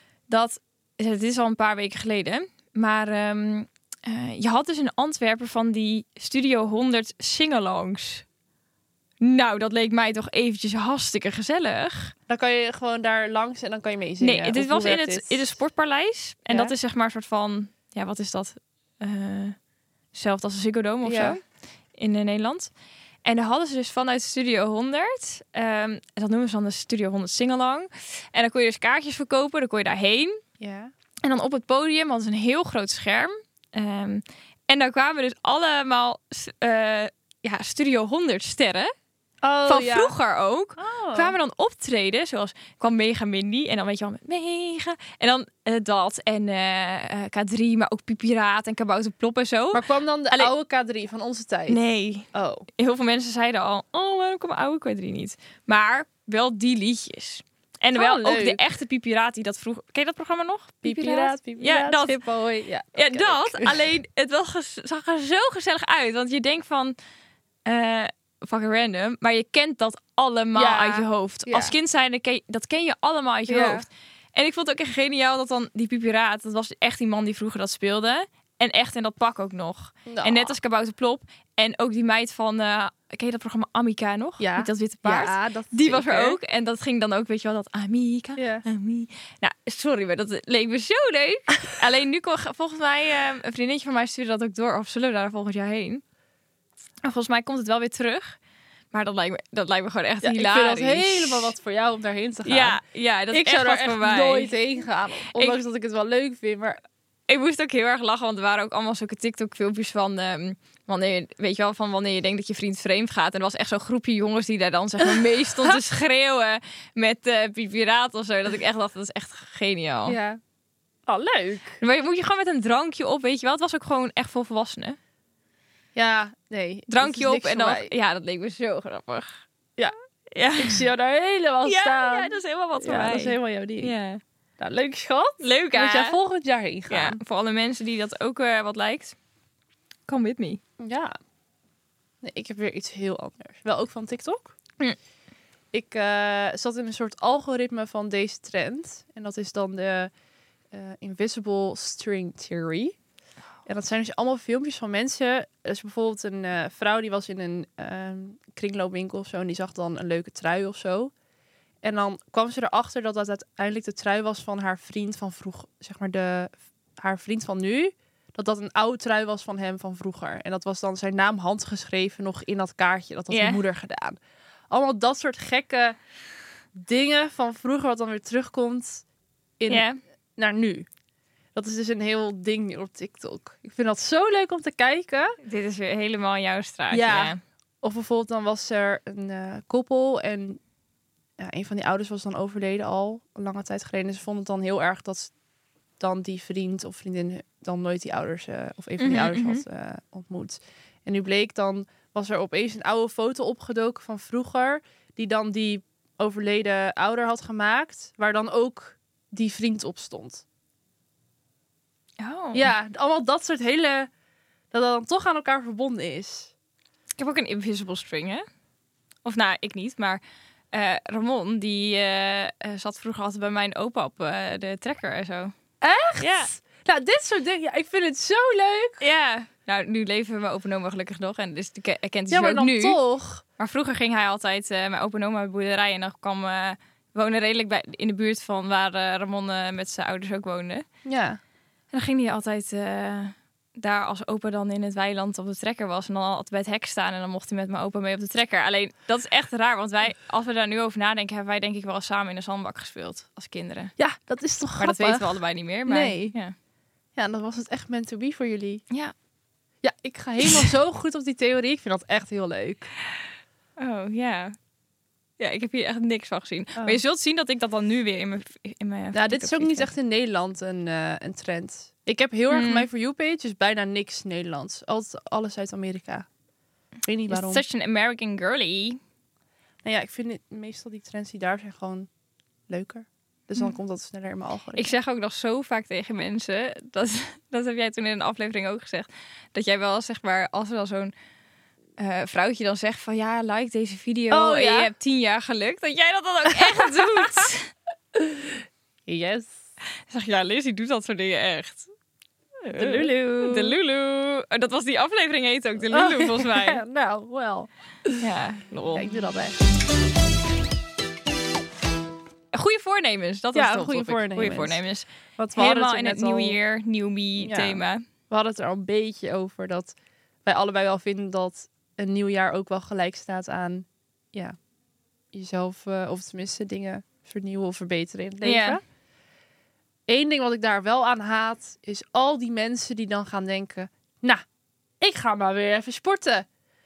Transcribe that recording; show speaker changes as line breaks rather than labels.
dat het is al een paar weken geleden, maar ehm, eh, je had dus in Antwerpen van die Studio 100 singalongs. Nou, dat leek mij toch eventjes hartstikke gezellig.
Dan kan je gewoon daar langs en dan kan je meezingen.
Nee, dit
Of
was
hoe
in
werkt
het,
dit?
in het sportpaleis. En
Ja.
dat is zeg maar een soort van, ja, wat is dat? Eh, Hetzelfde als een Ziggo Dome of
Ja.
zo in eh, Nederland. En daar hadden ze dus vanuit Studio 100, ehm, dat noemen ze dan de Studio 100 Singalong. En dan kon je dus kaartjes verkopen, dan kon je daarheen.
Ja.
En dan op het podium hadden ze een heel groot scherm. Ehm, en daar kwamen dus allemaal eh, ja, Studio 100 sterren,
Oh,
van
ja.
vroeger ook,
Oh.
kwamen dan optreden, zoals kwam Mega Mindy en dan weet je wel met Mega en dan eh, dat en eh, eh, K3, maar ook Pipiraat en Kabouter Plop en zo.
Maar kwam dan de
Allee-
oude K3 van onze tijd?
nee,
Oh.
heel veel mensen zeiden al, oh waarom komt mijn oude K3 niet? Maar wel die liedjes. En
Oh,
wel ook
leuk.
de echte Pipiraat die dat vroeg. Ken je dat programma nog?
Piepiraat, piepiraat,
Ja, dat.
hip hoi. Ja,
Ja,
ken
dat.
ik.
Alleen, het was gez- zag er zo gezellig uit. Want je denkt van... eh fucking random. Maar je kent dat allemaal
Ja.
uit je hoofd.
Ja.
Als kind zijnde, ken je- dat ken je allemaal uit je
Ja.
hoofd. En ik vond het ook echt geniaal dat dan die Pipiraat... Dat was echt die man die vroeger dat speelde. En echt in dat pak ook nog.
Nou.
En net als Kabouter Plop. En ook die meid van... eh, ken je dat programma Amica nog?
Ja.
Met dat witte paard.
Ja, dat
Die was er
zeker.
ook. En dat ging dan ook, weet je wel, dat Amica.
Ja.
Ami. Nou, sorry, maar dat leek me zo leuk. Alleen nu kon volgens mij, eh, een vriendinnetje van mij stuurde dat ook door. Of zullen we daar volgend jaar heen? En volgens mij komt het wel weer terug. Maar dat lijkt me, dat lijkt me gewoon echt
Ja, ik vind dat
hilarisch.
helemaal wat voor jou om daarheen te gaan.
Ja, ja, dat
ik
is
zou
echt wat
daar echt
voor mij.
nooit heen gaan. Ondanks dat ik het wel leuk vind. Maar
Ik moest ook heel erg lachen, want er waren ook allemaal zulke TikTok-filmpjes van... ehm, wanneer, weet je wel, van wanneer je denkt dat je vriend vreemd gaat. En er was echt zo'n groepje jongens die daar dan zeg maar mee stond te schreeuwen met eh piraat of zo. Dat ik echt dacht, dat is echt geniaal.
ja.
Oh,
Al leuk.
Maar je moet je gewoon met een drankje op, weet je wel. Het was ook gewoon echt voor volwassenen.
Ja, nee.
Drankje
dit is
op
niks
en
voor
dan...
mij.
Ja, dat leek me zo grappig.
Ja.
Ja,
Ik zie jou daar helemaal
ja,
staan.
ja, dat is helemaal wat voor
Ja,
mij.
dat is helemaal jouw ding.
Ja.
Nou, leuk schat.
Leuk, hè?
Moet jij volgend jaar heen
ja,
gaan.
voor alle mensen die dat ook eh, wat lijkt. Come with me.
Ja. Nee, ik heb weer iets heel anders. Wel ook van TikTok.
Hm.
Ik eh, zat in een soort algoritme van deze trend. En dat is dan de eh, Invisible String Theory. En dat zijn dus allemaal filmpjes van mensen. Er is bijvoorbeeld een eh, vrouw die was in een ehm, kringloopwinkel of zo. En die zag dan een leuke trui of zo. En dan kwam ze erachter dat dat uiteindelijk de trui was van haar vriend van vroeg. Zeg maar de, haar vriend van nu. dat dat een oude trui was van hem van vroeger. En dat was dan zijn naam handgeschreven nog in dat kaartje. Dat had
Ja.
mijn moeder gedaan. Allemaal dat soort gekke dingen van vroeger wat dan weer terugkomt in,
Ja.
naar nu. Dat is dus een heel ding op TikTok. Ik vind dat zo leuk om te kijken.
Dit is weer helemaal jouw straatje.
Ja.
Ja.
Of bijvoorbeeld dan was er een eh, koppel en ja, een van die ouders was dan overleden al een lange tijd geleden. En ze vonden het dan heel erg dat ze dan die vriend of vriendin dan nooit die ouders eh, of een van die
Mhm,
ouders had eh, ontmoet. En nu bleek dan, was er opeens een oude foto opgedoken van vroeger, die dan die overleden ouder had gemaakt, waar dan ook die vriend op stond.
Oh.
Ja, allemaal dat soort hele, dat dat dan toch aan elkaar verbonden is.
Ik heb ook een invisible string, hè? Of nou, ik niet, maar eh, Ramon, die eh, eh, zat vroeger altijd bij mijn opa op eh, de trekker en zo. Echt? Ja.
Nou, dit soort dingen, ja, ik vind het zo leuk.
ja. Nou, nu leven mijn opa en oma gelukkig nog en dus die ke- hij kent hij
Ja,
ze
maar
ook
dan
nu.
toch.
Maar vroeger ging hij altijd, eh mijn opa en oma bij de boerderij en dan kwam... eh wonen redelijk bij, in de buurt van waar eh, Ramon eh, met zijn ouders ook woonde. En
Ja.
dan ging hij altijd eh, daar als opa dan in het weiland op de trekker was. En dan altijd bij het hek staan. En dan mocht hij met mijn opa mee op de trekker. Alleen, dat is echt raar. Want wij, als we daar nu over nadenken, hebben wij denk ik wel eens samen in een zandbak gespeeld. Als kinderen.
Ja, dat is toch
Maar dat
grappig.
weten we allebei niet meer. Maar,
Nee.
Ja.
Ja, dan was het echt meant to be voor jullie.
ja.
Ja, ik ga helemaal zo goed op die theorie. Ik vind dat echt heel leuk.
Oh, ja. Ja, ik heb hier echt niks van gezien.
Oh.
Maar je zult zien dat ik dat dan nu weer in mijn... In mijn
Nou, dit is ook niet echt in Nederland een, eh, een trend. Ik heb heel erg
Hmm.
mijn For You-page, dus bijna niks Nederlands. Altijd alles uit Amerika. Ik weet niet waarom.
Is such an American girlie.
Nou ja, ik vind het, meestal die trends die daar zijn gewoon leuker. Dus dan
Hmm.
komt dat sneller in mijn algoritme.
Ik zeg ook nog zo vaak tegen mensen, dat, dat heb jij toen in een aflevering ook gezegd, dat jij wel zeg maar, als er dan zo'n eh, vrouwtje dan zegt van ja, like deze video
Oh,
en
ja?
je hebt tien jaar geluk, dat jij dat dan ook echt doet.
Yes.
Dan zeg je, ja, Liz, die doet dat soort dingen echt.
De Lulu.
Eh, De Lulu. Oh, dat was die aflevering heet ook, de Lulu
Oh,
volgens mij.
Ja, nou, wel.
Ja, lol.
Ja, ik doe dat echt.
Goede voornemens, dat was
Ja,
het
goede
topic. Goede
voornemens.
voornemens.
Want we hadden
Helemaal in
er
het
net al-
nieuwe year, nieuw me
Ja.
thema.
we hadden het er al een beetje over dat wij allebei wel vinden dat een nieuw jaar ook wel gelijk staat aan ja, jezelf, eh, of tenminste dingen vernieuwen of verbeteren in het leven.
Ja.
Eén ding wat ik daar wel aan haat, is al die mensen die dan gaan denken, nou, ik ga maar weer even sporten.